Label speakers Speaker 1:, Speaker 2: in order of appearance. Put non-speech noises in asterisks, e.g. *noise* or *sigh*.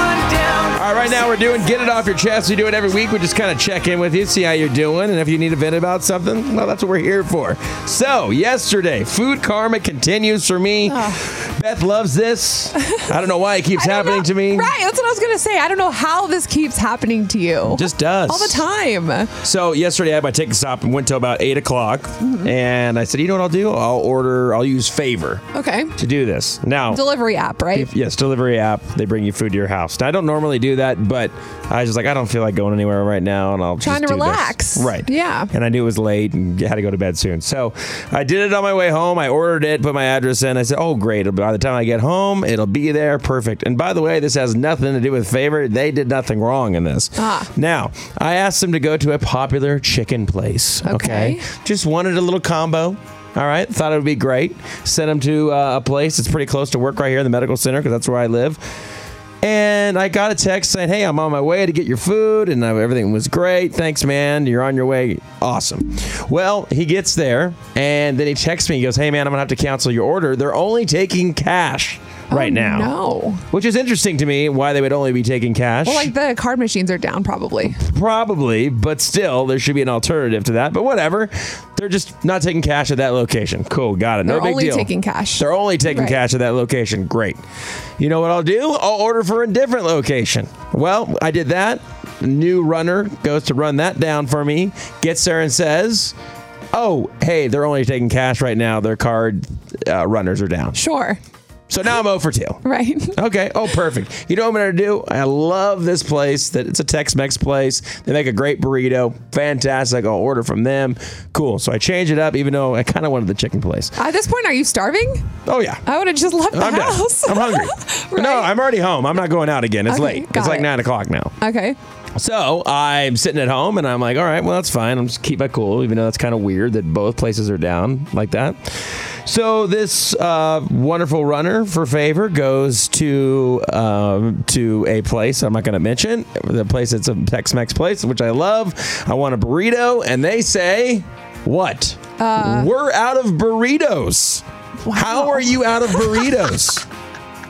Speaker 1: right, right now we're doing Get It Off Your Chest. We do it every week. We just kind of check in with you, see how you're doing, and if you need to vent about something, well, that's what we're here for. So, yesterday, food karma continues for me. Beth loves this. I don't know why it keeps
Speaker 2: *laughs* I don't
Speaker 1: happening
Speaker 2: know-
Speaker 1: to me.
Speaker 2: Right, that's what I was gonna say. I don't know how this keeps happening to you.
Speaker 1: Just does.
Speaker 2: all the time.
Speaker 1: So yesterday I had my ticket stop and went till about eight o'clock,
Speaker 2: Mm-hmm.
Speaker 1: and I said, you know what I'll do? I'll order. I'll use Favor
Speaker 2: Okay,
Speaker 1: to do this now.
Speaker 2: delivery app, right?
Speaker 1: yes, delivery app. They bring you food to your house. Now, I don't normally do that, but I was just like, I don't feel like going anywhere right now, and I'll
Speaker 2: Trying
Speaker 1: just
Speaker 2: to
Speaker 1: do this.
Speaker 2: relax.
Speaker 1: Right.
Speaker 2: Yeah.
Speaker 1: And I knew it was late and had to go to bed soon, so I did it on my way home. I ordered it, put my address in. I said, oh great! By the time I get home, it'll be there, perfect. And by the way, this has nothing to do with Favor. They did nothing wrong in this.
Speaker 2: Ah.
Speaker 1: Now, I asked them to go to a popular chicken place. Okay.
Speaker 2: Okay.
Speaker 1: Just wanted a little combo. All right. Thought it would be great. Sent them to uh, a place that's pretty close to work right here in the medical center because that's where I live. And I got a text saying, hey, I'm on my way to get your food. And uh, everything was great. Thanks, man. You're on your way. Awesome. Well, he gets there and then he texts me. He goes, hey, man, I'm going to have to cancel your order. They're only taking cash right
Speaker 2: Oh,
Speaker 1: now.
Speaker 2: No.
Speaker 1: Which is interesting to me why they would only be taking cash.
Speaker 2: Well, like the card machines are down, probably.
Speaker 1: Probably, but still, there should be an alternative to that. But whatever, they're just not taking cash at that location. Cool, got it. No
Speaker 2: They're
Speaker 1: big
Speaker 2: only
Speaker 1: deal.
Speaker 2: taking cash.
Speaker 1: They're only taking
Speaker 2: Right.
Speaker 1: cash at that location. Great. You know what I'll do? I'll order for a different location. Well, I did that. New runner goes to run that down for me. Gets there and says, "Oh, hey, they're only taking cash right now. Their card uh, runners are down."
Speaker 2: Sure.
Speaker 1: So now I'm 0 for 2.
Speaker 2: Right.
Speaker 1: *laughs* Okay. Oh, perfect. You know what I'm gonna do? I love this place. That it's a Tex-Mex place. They make a great burrito. Fantastic. I'll order from them. Cool. So I change it up, even though I kind of wanted the chicken place.
Speaker 2: At this point, are you starving?
Speaker 1: Oh yeah.
Speaker 2: I would have just left the
Speaker 1: I'm done.
Speaker 2: house.
Speaker 1: I'm hungry.
Speaker 2: *laughs* Right.
Speaker 1: No, I'm already home. I'm not going out again. It's
Speaker 2: Okay,
Speaker 1: late.
Speaker 2: got
Speaker 1: It's like
Speaker 2: it.
Speaker 1: nine o'clock now.
Speaker 2: okay.
Speaker 1: So I'm sitting at home and I'm like, all right, well, that's fine. I'm just keep my cool, even though that's kind of weird that both places are down like that. So this uh, wonderful runner for favor goes to um, to a place I'm not going to mention the place. It's a Tex-Mex place, which I love. I want a burrito, and they say, "What? We're out of burritos. How are you out of burritos?